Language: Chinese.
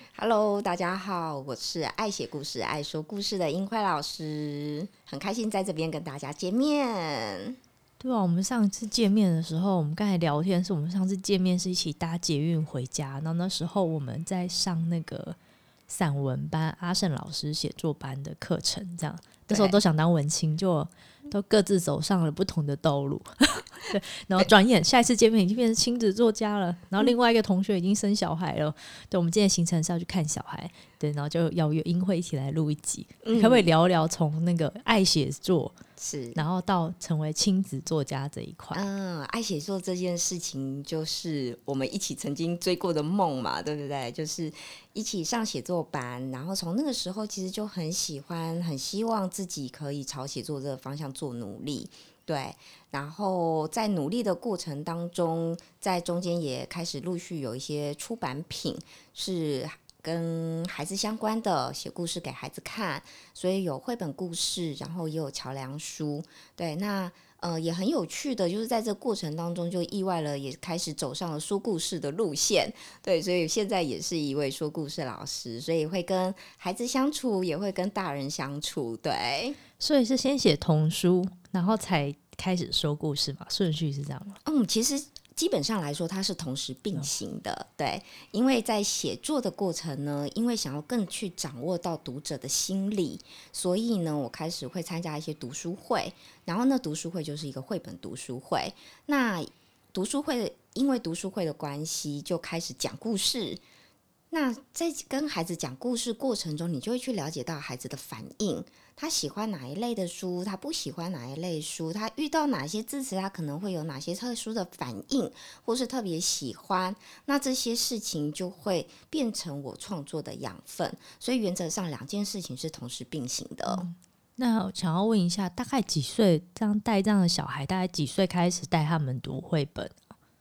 Hello，大家好，我是爱写故事、爱说故事的英慧老师，很开心在这边跟大家见面。对啊，我们上次见面的时候，我们刚才聊天是我们上次见面是一起搭捷运回家，然后那时候我们在上那个。散文班阿胜老师写作班的课程，这样。那时候都想当文青，就都各自走上了不同的道路。对，然后转眼下一次见面已经变成亲子作家了，然后另外一个同学已经生小孩了。嗯、对，我们今天行程是要去看小孩，对，然后就邀约英慧一起来录一集，嗯、可不可以聊一聊从那个爱写作是，然后到成为亲子作家这一块？嗯，爱写作这件事情就是我们一起曾经追过的梦嘛，对不对？就是一起上写作班，然后从那个时候其实就很喜欢，很希望自己可以朝写作这个方向做努力。对，然后在努力的过程当中，在中间也开始陆续有一些出版品是跟孩子相关的，写故事给孩子看，所以有绘本故事，然后也有桥梁书。对，那呃也很有趣的，就是在这过程当中就意外了，也开始走上了说故事的路线。对，所以现在也是一位说故事老师，所以会跟孩子相处，也会跟大人相处。对，所以是先写童书。然后才开始说故事嘛，顺序是这样吗？嗯，其实基本上来说，它是同时并行的。嗯、对，因为在写作的过程呢，因为想要更去掌握到读者的心理，所以呢，我开始会参加一些读书会。然后那，读书会就是一个绘本读书会。那读书会因为读书会的关系，就开始讲故事。那在跟孩子讲故事过程中，你就会去了解到孩子的反应。他喜欢哪一类的书？他不喜欢哪一类书？他遇到哪些字词？他可能会有哪些特殊的反应，或是特别喜欢？那这些事情就会变成我创作的养分。所以原则上两件事情是同时并行的。那想要问一下，大概几岁这样带这样的小孩？大概几岁开始带他们读绘本？